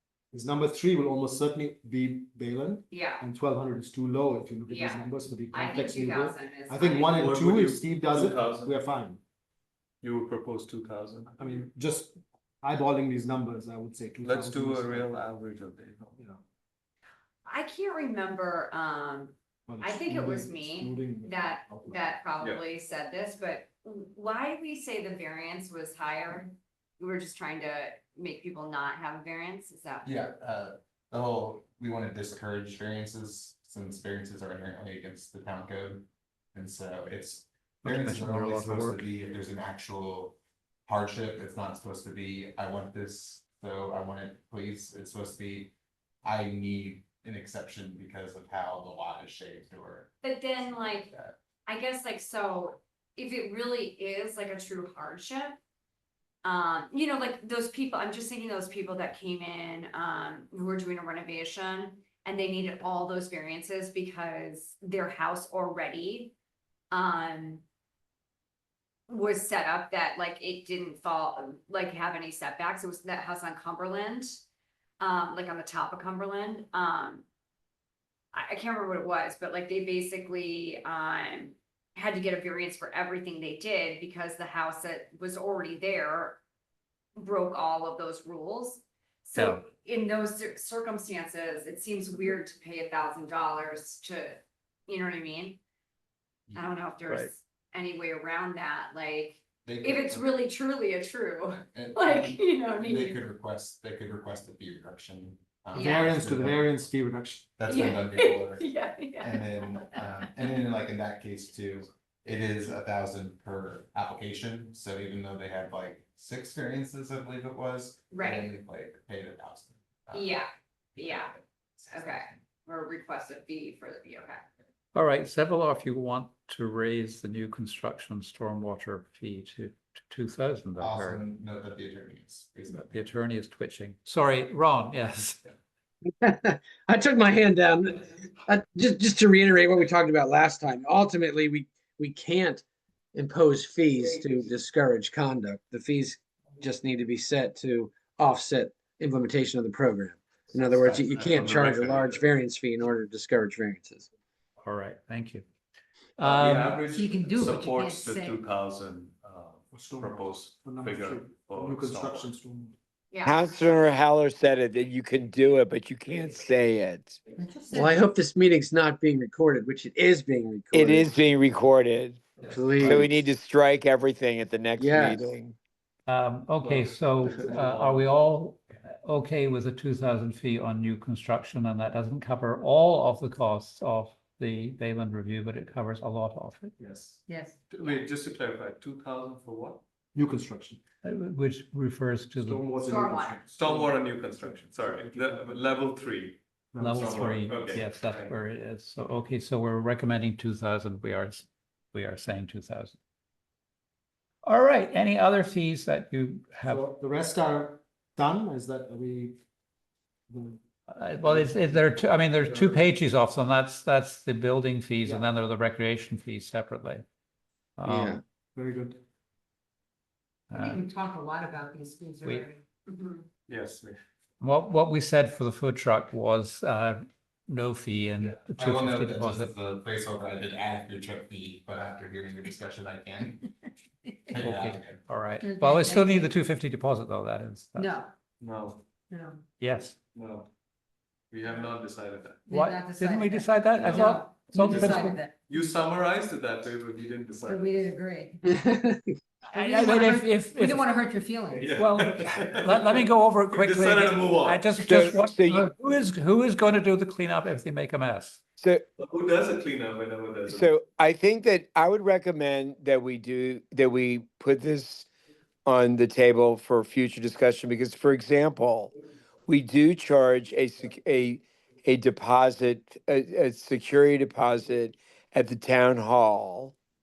Because number three will almost certainly be Balin, Yeah, and twelve hundred is too low if you look at these Yeah. numbers for the I think complex two new build. thousand is. I think fine. one and What two, would if you- Steve does it, 2,000? we are fine. You would propose two thousand? I mean, just eyeballing these numbers, I would say two thousand. Let's do a real average of it. You know. I can't remember, um, well, I think it was excluding- me excluding the that- outlier. that probably said this, but why did we say the variance was higher? We were just trying to make people not have a variance, is that? Yeah, uh, oh, we wanna discourage variances, since variances are inherently against the town code. And so it's, Not to variances mention are they're a only lot of supposed work. to be if there's an actual hardship, it's not supposed to be, I want this, so I want it, please, it's supposed to be. I need an exception because of how the lot is shaped or. But then like, Yeah. I guess like, so if it really is like a true hardship. Um, you know, like those people, I'm just thinking those people that came in, um, who were doing a renovation. And they needed all those variances because their house already, um. Was set up that like it didn't fall, like have any setbacks, it was that house on Cumberland. Um, like on the top of Cumberland, um, I, I can't remember what it was, but like they basically, um, had to get a variance for everything they did because the house that was already there broke all of those rules. So in those cir- circumstances, it seems weird to pay a thousand dollars to, you know what I mean? I don't know if Right. there's any way around that, like, They if could- it's really truly a true, and- like, you know what I They mean? could request, they could request a fee reduction. um, Yeah. Variance to the variance fee reduction. That's been done before. Yeah, yeah. And then, um, and then like in that case too, it is a thousand per application, so even though they had like six variances, I believe it was. Right, They like paid a thousand. Um, yeah, yeah, okay, or request a fee for the, okay. All right, several of you want to raise the new construction stormwater fee to, to two thousand, I Also heard. note that the attorney is. is- But The attorney is twitching. Sorry, Ron, yes. I took my hand down. Uh, just, just to reiterate what we talked about last time, ultimately, we, we can't impose fees to discourage conduct. The fees just need to be set to offset implementation of the program. In other words, you, you can't charge a large variance fee in order to discourage variances. All right, thank you. Uh, The Um, average you can do, but you Supports the can't say- two thousand, uh, For stormwater, proposed for number figure. three, for New construction stormwater. stormwater. Yeah, Councilor Heller said it, that you can do it, but you can't say it. Well, I hope this meeting's not being recorded, which it is being It recorded. is being recorded, so we Please. need to strike everything at the next Yes. meeting. um, okay, so uh, are we all okay with a two thousand fee on new construction? And that doesn't cover all of the costs of the Bayland review, but it covers a lot of it. Yes, Yes, Wait, just to clarify, two thousand for what? new construction. uh, Which refers to the Stormwater. new Stormwater. construction. Stormwater new construction, sorry, the level three. No, level Somewhere, three. okay. Yes, that's where it is. So, okay, so we're recommending two thousand. We are, s- we are saying two thousand. All right, any other fees that you have? So The rest are done, is that, are we? the- Uh, Well, it's, it- there are two, I mean, there's two pages off, and that's, that's the building fees, and then there are the recreation fees separately. Um, Very good. I think uh, we talk a lot about these things we- already. mhm. Yes, we- What, what we said for the food truck was, uh, no fee and the I two will fifty note that this is deposit. the placeholder I did add your trip fee, but after hearing your discussion, I can. take it out Okay. again. All right, Okay, well, we still thank need the you. two fifty deposit, though, that is. that's- No, no, no. Yes, no, we have not decided that. they've What- not didn't we decided decide that? I No. thought, that. We Some decided principle- that, You summarized it that way, but you didn't but decide. we didn't agree. Um, Yeah. We I- didn't I mean, wanna if, hurt- if, We didn't if- want to hurt your feelings. Yeah. well, let, let me go over it We quickly. decided to again. move I on. just, So- just want, so you- who is, who is going to do the cleanup if they make a mess? So, Who does a cleanup whenever there's a? so I think that I would recommend that we do, that we put this on the table for future discussion, because for example, we do charge a, sec- a, a deposit, a, a security deposit at the town hall.